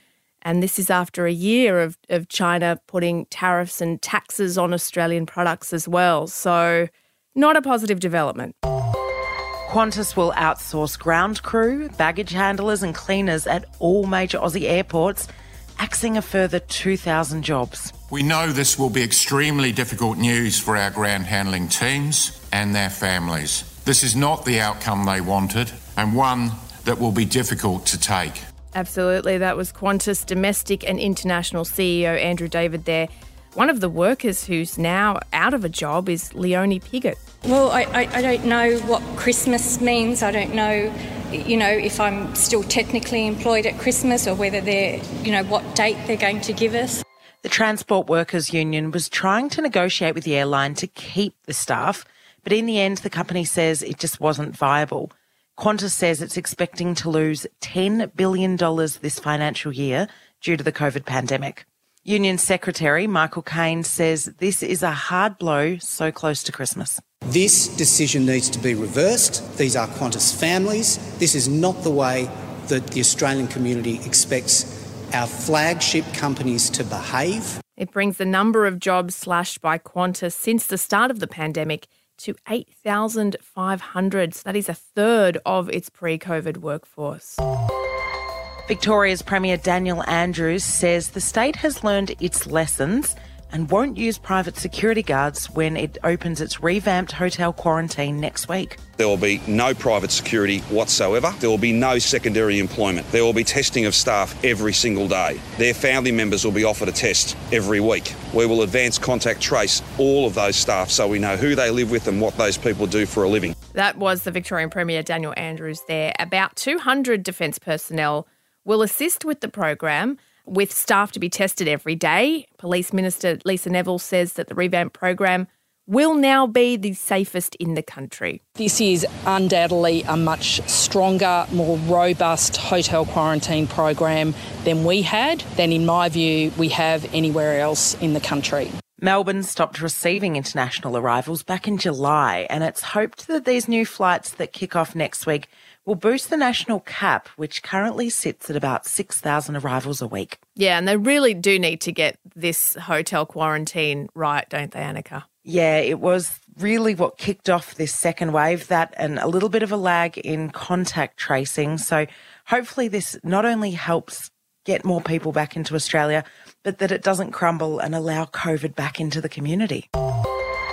And this is after a year of, of China putting tariffs and taxes on Australian products as well. So, not a positive development. Qantas will outsource ground crew, baggage handlers, and cleaners at all major Aussie airports axing a further 2,000 jobs. We know this will be extremely difficult news for our ground handling teams and their families. This is not the outcome they wanted, and one that will be difficult to take. Absolutely. That was Qantas domestic and international CEO Andrew David there. One of the workers who's now out of a job is Leonie Piggott. Well, I, I, I don't know what Christmas means. I don't know you know, if I'm still technically employed at Christmas or whether they're, you know, what date they're going to give us. The Transport Workers Union was trying to negotiate with the airline to keep the staff, but in the end, the company says it just wasn't viable. Qantas says it's expecting to lose $10 billion this financial year due to the COVID pandemic. Union Secretary Michael Kaine says this is a hard blow so close to Christmas. This decision needs to be reversed. These are Qantas families. This is not the way that the Australian community expects our flagship companies to behave. It brings the number of jobs slashed by Qantas since the start of the pandemic to 8,500. So that is a third of its pre COVID workforce. Victoria's Premier Daniel Andrews says the state has learned its lessons and won't use private security guards when it opens its revamped hotel quarantine next week. There will be no private security whatsoever. There will be no secondary employment. There will be testing of staff every single day. Their family members will be offered a test every week. We will advance contact trace all of those staff so we know who they live with and what those people do for a living. That was the Victorian Premier Daniel Andrews there. About 200 defence personnel will assist with the program with staff to be tested every day. Police Minister Lisa Neville says that the revamp program will now be the safest in the country. This is undoubtedly a much stronger, more robust hotel quarantine program than we had, than in my view we have anywhere else in the country. Melbourne stopped receiving international arrivals back in July, and it's hoped that these new flights that kick off next week will boost the national cap, which currently sits at about 6,000 arrivals a week. Yeah, and they really do need to get this hotel quarantine right, don't they, Annika? Yeah, it was really what kicked off this second wave, that and a little bit of a lag in contact tracing. So hopefully, this not only helps get more people back into Australia, but that it doesn't crumble and allow COVID back into the community.